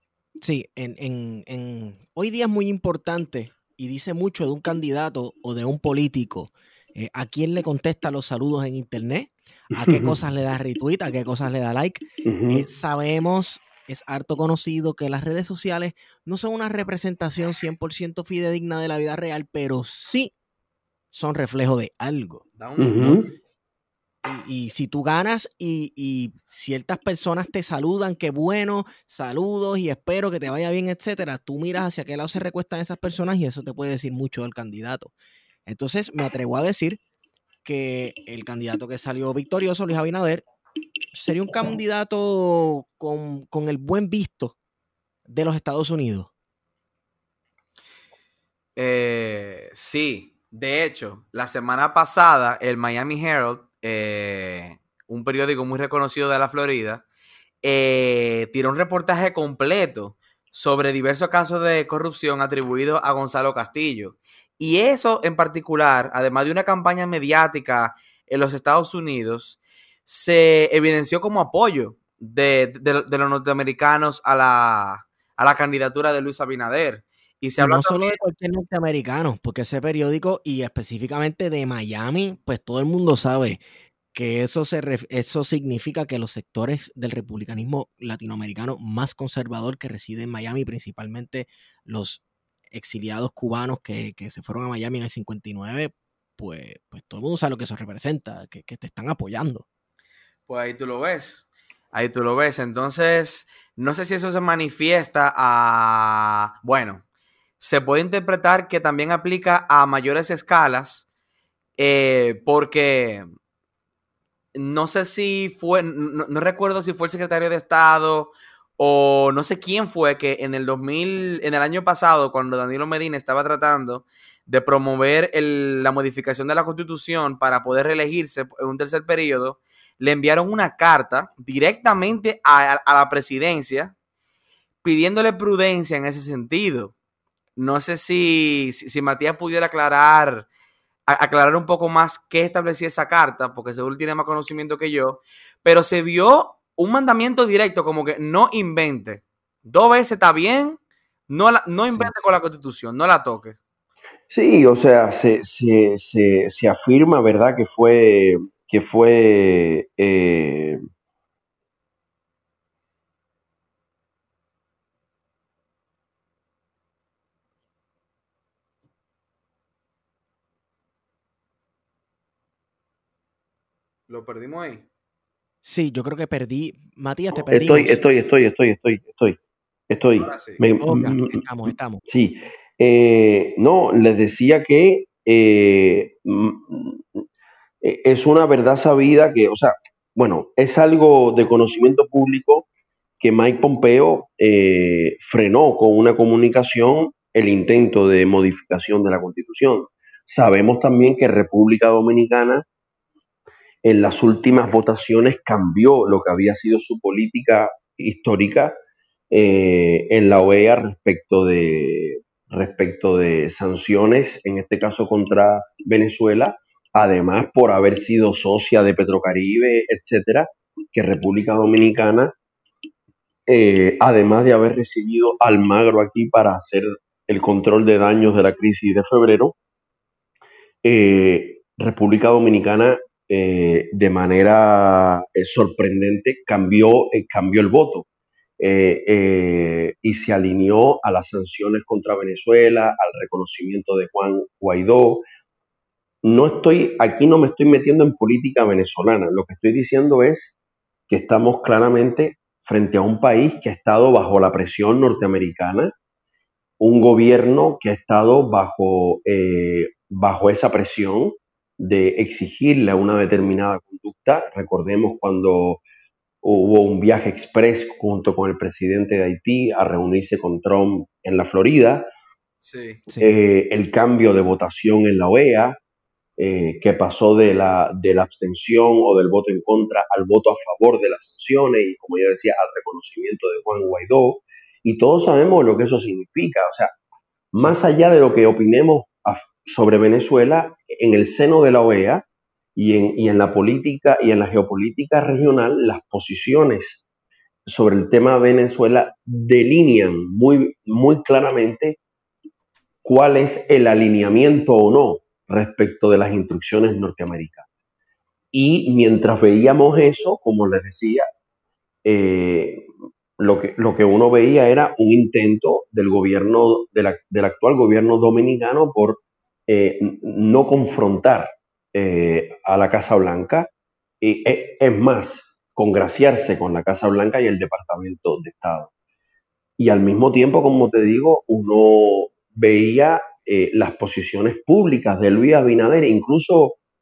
Sí, en, hoy día es muy importante y dice mucho de un candidato o de un político. Eh, a quién le contesta los saludos en internet, a qué cosas le da retweet, a qué cosas le da like. Eh, sabemos, es harto conocido que las redes sociales no son una representación 100% fidedigna de la vida real, pero sí son reflejo de algo. Y, si tú ganas y, ciertas personas te saludan, qué bueno, saludos y espero que te vaya bien, etcétera, tú miras hacia qué lado se recuestan esas personas y eso te puede decir mucho del candidato. Entonces me atrevo a decir que el candidato que salió victorioso, Luis Abinader, sería un candidato con, con el buen visto de los Estados Unidos. Eh, sí, de hecho, la semana pasada el Miami Herald eh, un periódico muy reconocido de la Florida, eh, tiró un reportaje completo sobre diversos casos de corrupción atribuidos a Gonzalo Castillo. Y eso en particular, además de una campaña mediática en los Estados Unidos, se evidenció como apoyo de, los norteamericanos a la, a la, candidatura de Luis Abinader. Y se no solo de cualquier norteamericano, porque ese periódico y específicamente de Miami, pues todo el mundo sabe que eso, se eso significa que los sectores del republicanismo latinoamericano más conservador que reside en Miami, principalmente los exiliados cubanos que, se fueron a Miami en el 59, pues, pues todo el mundo sabe lo que eso representa, que, que te están apoyando. Pues ahí tú lo ves, ahí tú lo ves. Entonces, no sé si eso se manifiesta a, bueno, se puede interpretar que también aplica a mayores escalas, eh, porque no sé si fue, no, recuerdo si fue el secretario de Estado o no sé quién fue que en el 2000, en el año pasado, cuando Danilo Medina estaba tratando de promover la modificación de la constitución para poder reelegirse en un tercer periodo, le enviaron una carta directamente a la presidencia pidiéndole prudencia en ese sentido. No sé si, si, Matías pudiera aclarar, aclarar un poco más qué establecía esa carta, porque seguro tiene más conocimiento que yo, pero se vio un mandamiento directo, como que no invente. Dos veces está bien, no, no invente con la constitución, no la toque. Sí, o sea, se, se, afirma, ¿verdad?, que fue, que fue eh, ¿Lo perdimos ahí? Sí, yo creo que perdí. Matías, te perdí. Estoy, estoy, estoy, estoy, estoy, estoy. Estoy. Mm, estamos, estamos. Sí. Eh, no, les decía que eh, mm, es una verdad sabida que, o sea, bueno, es algo de conocimiento público que Mike Pompeo eh, frenó con una comunicación el intento de modificación de la constitución. Sabemos también que República Dominicana en las últimas votaciones cambió lo que había sido su política histórica eh, en la OEA respecto de, respecto de sanciones, en este caso contra Venezuela, además por haber sido socia de Petrocaribe, etcétera, que República Dominicana, eh, además de haber recibido Almagro aquí para hacer el control de daños de la crisis de febrero, eh, República Dominicana eh, de manera sorprendente cambió, cambió el voto. y se alineó a las sanciones contra Venezuela, al reconocimiento de Juan Guaidó, no estoy, aquí no me estoy metiendo en política venezolana. Lo que estoy diciendo es que estamos claramente frente a un país que ha estado bajo la presión norteamericana, un gobierno que ha estado bajo, eh, bajo esa presión de exigirle una determinada conducta. Recordemos cuando hubo un viaje express junto con el presidente de Haití a reunirse con Trump en la Florida. Eh, el cambio de votación en la OEA, eh, que pasó de la, de la abstención o del voto en contra al voto a favor de las sanciones y, como ya decía, al reconocimiento de Juan Guaidó. Y todos sabemos lo que eso significa. O sea, más allá de lo que opinemos sobre Venezuela, en el seno de la OEA y en, la política y en la geopolítica regional, las posiciones sobre el tema de Venezuela delinean muy, muy claramente cuál es el alineamiento o no respecto de las instrucciones norteamericanas. Y mientras veíamos eso, como les decía, eh, lo, que, lo que uno veía era un intento del gobierno, del actual gobierno dominicano por eh, no confrontar eh, a la Casa Blanca, y es más, congraciarse con la Casa Blanca y el Departamento de Estado. Y al mismo tiempo, como te digo, uno veía eh, las posiciones públicas de Luis Abinader, incluso